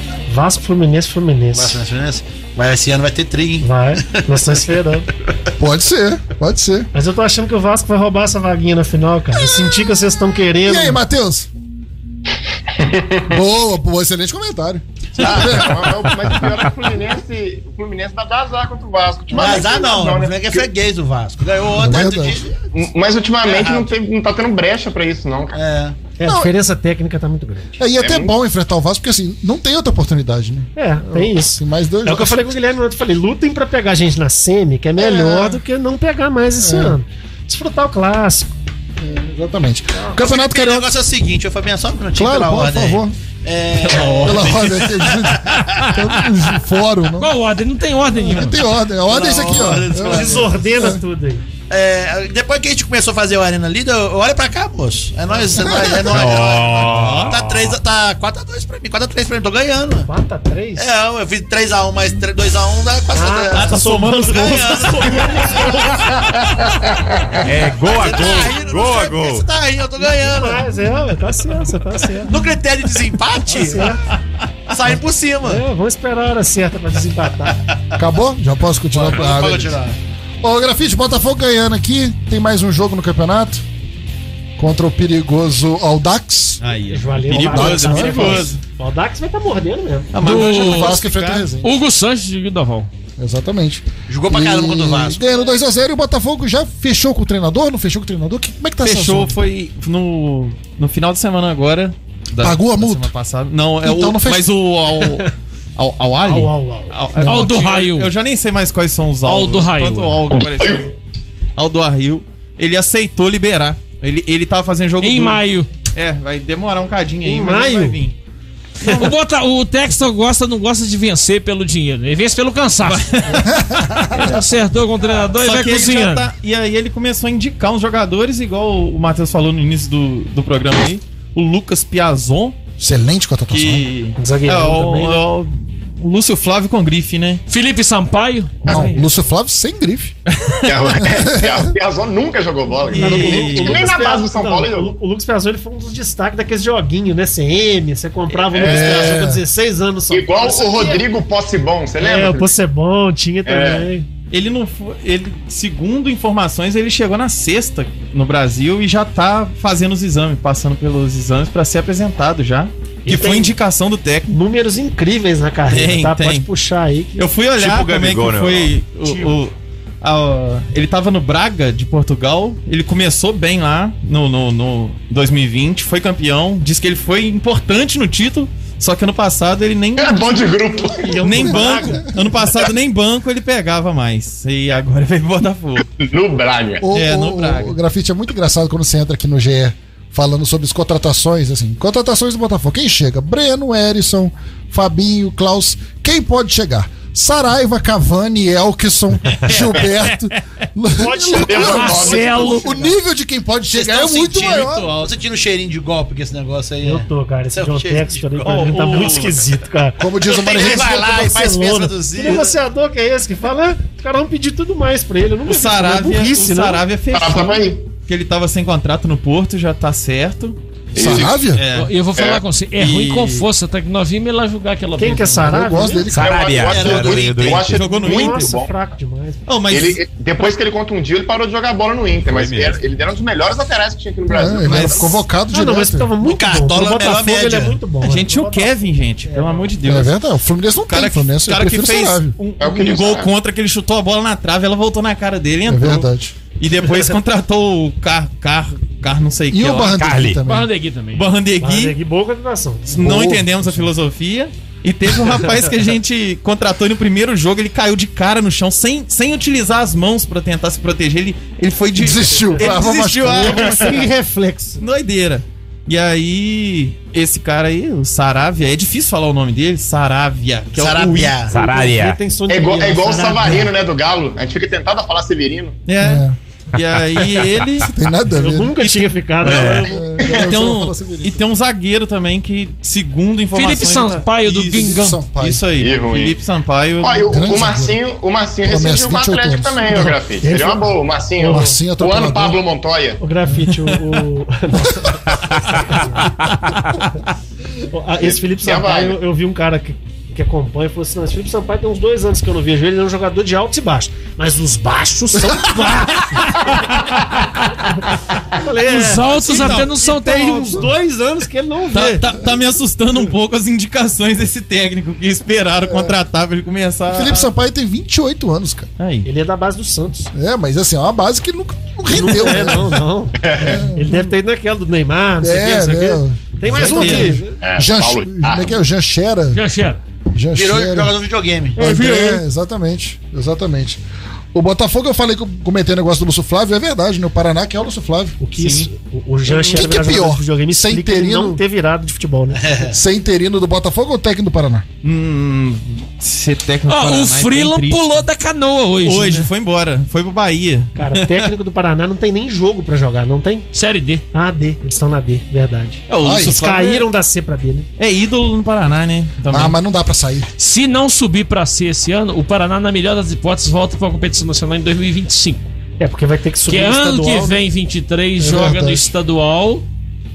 Vasco, Fluminense, Fluminense. Vasco né, Fluminense? Vai, esse ano vai ter trigo, hein? Vai, nós estamos esperando. Pode ser, pode ser. Mas eu tô achando que o Vasco vai roubar essa vaguinha na final, cara. Eu senti que vocês estão querendo. E aí, Matheus? boa, boa, excelente comentário. É, Ah, mas, mas o pior é que o Fluminense, o Fluminense dá azar contra o Vasco. Mas Ultimamente, ah, não. O Flamengo né? é freguês do Vasco. Ganhou outra. É outro verdade. dia. Mas ultimamente não, teve, não tá tendo brecha pra isso, não, cara. É. É, a diferença técnica tá muito grande. É, e é até muito- bom enfrentar o Vasco, porque assim, não tem outra oportunidade, né? É, tem isso. Tem mais dois É o que eu jogos. falei com o Guilherme ontem. Falei, lutem pra pegar a gente na semi, que é melhor É. do que não pegar mais esse É. ano. Desfrutar o clássico. Exatamente. O Campeonato Porque o Carioca. negócio é o seguinte, eu Fabinho, só um minutinho Claro, pela por ordem. aí. favor. É... Pela ordem, aqui, gente. Tem um fórum, não. Qual ordem? Não tem ordem nenhuma. Não tem ordem. A ordem é isso aqui, ó. Desordena tudo aí. É, depois que a gente começou a fazer o Arena Líder, eu- olha pra cá, moço. É nóis, é nóis, é nóis. é nóis. Tá 3, tá 4x2 pra mim, 4x3 pra mim, tô ganhando. 4x3? É, eu fiz 3x1 mais 3, 2x1, dá quase Ah, ah, tá somando os gols. É gol a tá gol, gol a Você gol. tá rindo, eu tô ganhando. Mas é, ué, tá certo, você tá certo. No critério de desempate, Tá certo. sair por cima. É, vamos esperar a hora certa pra desempatar. Acabou? Já posso continuar pra área? Pode tirar. Ô, Grafite, Botafogo ganhando aqui. Tem mais um jogo no campeonato. Contra o perigoso Aldax. Aí, ó. Valeu, Perigoso, Valdax, perigoso. O Dax vai estar mordendo mesmo. Ah, mas hoje O eu Vasco vou enfrenta o ficar- Resende. Hugo Sanches de Guidoval. Exatamente. Jogou pra caramba contra o Vasco. Ganhando 2x0 e o Botafogo já fechou com o treinador? Não fechou com o treinador? Que- como é que tá esse Fechou, assunto? foi no, no final de semana agora. da- Pagou a da multa? semana passada. Não, é Então o, não fechou. mas o ao, ao, ao Ali? Au, au, au. Ao- é, Aldo eu- Raio. Eu já nem sei mais quais são os Aldo alvos, Raio. tanto o Aldo apareceu. Aldo Raio. Ele aceitou liberar. Ele, ele tava fazendo jogo Em duro. maio. É, vai demorar um cadinho aí. Em mas ele maio? vai vir. O, Bota, o Texton gosta, não gosta de vencer pelo dinheiro. Ele vence pelo cansaço. Ele acertou com o treinador e Só vai que ele já cozinhando. tá, e aí ele começou a indicar uns jogadores, igual o Matheus falou no início do, do programa aí. O Lucas Piazon, Excelente contratação. que. Zagueirão é, o, também, né? é o- o Lúcio Flávio com grife, né? Felipe Sampaio. Não, Lúcio Flávio sem grife. Piazon nunca jogou bola. Tá cara. E- Acho que Nem na base do São Não, Paulo ele o jogou. Lu- o Lucas Piazon ele foi um dos destaques daqueles joguinhos, né? CM, você comprava o Lucas É. Piazon com 16 anos. Só Igual Isso o aqui é- Rodrigo Possebon, você É, o lembra? É. Possebon tinha também. Ele não foi. Ele, segundo informações, ele chegou na sexta no Brasil e já tá fazendo os exames, passando pelos exames pra ser apresentado já. Que E foi tem- indicação do técnico. Números incríveis na carreira, Tem, tá? Pode tem. puxar aí. Que... Eu fui olhar Tipo o também Gabigol, que né, foi. o- o- a- ele tava no Braga de Portugal. Ele começou bem lá no, no, no 2020, foi campeão. Diz que ele foi importante no título. Só que ano passado ele nem. Era É bom de grupo. Nem banco. Ano passado nem banco ele pegava mais. E agora veio Botafogo. No Braga. O, É, o- no Braga. o, grafite é muito engraçado quando você entra aqui no GE falando sobre as contratações, assim. Contratações do Botafogo. Quem chega? Breno, Erisson, Fabinho, Klaus. Quem pode chegar? Saraiva, Cavani, Elkson, Gilberto. Pode chegar. Marcelo. O nível de quem pode chegar é muito maior. Você tira um cheirinho de golpe que esse negócio aí. é. Eu tô, cara. é Esse Seu John cheiro Tex de também pra gol. mim tá muito esquisito, cara. Como diz o Tem Mário gente que vai Henrique, lá e faz festa do Que Zio. negociador que é esse que fala? ah, Os caras vão pedir tudo mais pra ele. Eu nunca O vi isso, né? É Saravia, Burrice, o né? Saravia fechou. Parava tava aí. Porque ele tava sem contrato no Porto, já tá certo. Sarávia? É. Eu vou falar com você. É ruim E- com força, tá que nós vimos ele lá jogar aquela né? Quem bola. que é Saravia? Eu gosto dele. cara. Eu acho- eu Era do acho- Inter. eu acho Jogou no muito Nossa, bom. fraco demais. Oh, mas Ele, depois que ele contundiu, ele parou de jogar bola no Inter, mas Foi ele mesmo. era, ele era um dos melhores laterais que tinha aqui no É, Brasil. ele Mas- era convocado Ah, direto. não, mas tava muito bom. Cartola, Pro melhor Botafogo ele média. é muito bom. a gente tinha o Botafogo- Kevin, gente. Pelo amor de É Deus. verdade. O Fluminense não O cara tem que, Fluminense. é o Eu cara que prefiro fez Sarávia. um, É o que um diz, gol cara. contra que ele chutou a bola na trave, ela voltou na cara dele e É entrou. verdade. E depois contratou o Car, Car, Car não sei o E que. o lá. Barrandegui Carli. também. Barrandegui também. O Barrandegui. Barnegui, boa contratação. Não Boa. entendemos a filosofia. E teve um rapaz que a gente contratou e no primeiro jogo, ele caiu de cara no chão, sem, sem utilizar as mãos pra tentar se proteger. Ele, ele foi de. Desistiu. Ele Ah, vou desistiu. machucar. ah, Sem reflexo. Doideira. E aí, esse cara aí, o Saravia, é difícil falar o nome dele, Saravia, que é o Will. Sarabia. Sarária. Tem som de É igual, é criança, igual o Saravia. Savarino, né, do Galo. A gente fica tentado a falar Severino. É. E aí ele. Tem nada a Eu ver. né? nunca tinha ficado. é. e, tem Eu só um, vou falar e tem um zagueiro também que, segundo informações. Felipe Sampaio do Isso, Bingão. Sampaio. Isso aí. Que ruim. Felipe Sampaio. Ó, e o, Grande o Marcinho, o Marcinho Promessa, rescindiu com o 28 Atlético anos. também, o grafite. Ele Ele é uma foi- boa, o Marcinho. O O, Marcinho é o ano atropelador. Pablo Montoya. O grafite, o. o- o- a- esse Felipe Tem é a Sampaio, vaga. eu vi um cara que, que acompanha e falou assim: não, esse Felipe Sampaio tem uns dois anos que eu não vejo ele, ele é um jogador de altos e baixos. Mas os baixos são baixos. Eu falei, é, Os altos Então, até não são tem tão. uns dois anos que ele não Tá, vê. tá- tá me assustando um pouco as indicações desse técnico que esperaram contratar pra ele começar. O a- É. Felipe Sampaio tem 28 anos, cara. Aí. Ele é da base do Santos. É, mas assim, é uma base que nunca não rendeu. É, né? não, não. É. Ele deve ter ido naquela do Neymar, não sei o É, que, não sei o né? que. Tem mais um aqui. É, Jean, Paulo como é que é? O Jean Xera. Já cheira. Jean Virou Xera. jogador de videogame. André, é, exatamente, exatamente. O Botafogo, eu falei que eu comentei o negócio do Lúcio Flávio, é verdade, né? O Paraná que é o Lúcio Flávio. O que isso? O, o Jean O que Xavier que é Brasil pior? do videogame Sem um- explica ele interino? não ter virado de futebol, né? Sem interino do Botafogo ou técnico do Paraná? Hum, ser técnico do Ó, Paraná o é bem Freelan triste. pulou da canoa hoje. Hoje, né? foi embora. Foi pro Bahia. Cara, técnico do Paraná não tem nem jogo pra jogar, não tem? Série D. Ah, D, eles estão na D, verdade. É, o Ai, Lúcio Eles Flávio caíram da C pra B, né? É ídolo no Paraná, né? Também. Ah, mas não dá pra sair. Se não subir pra C esse ano, o Paraná, na melhor das hipóteses, volta pra competição nacional em 2025. É, porque vai ter que Que subir no ano estadual. né? que vem, 23, É joga no verdade. estadual.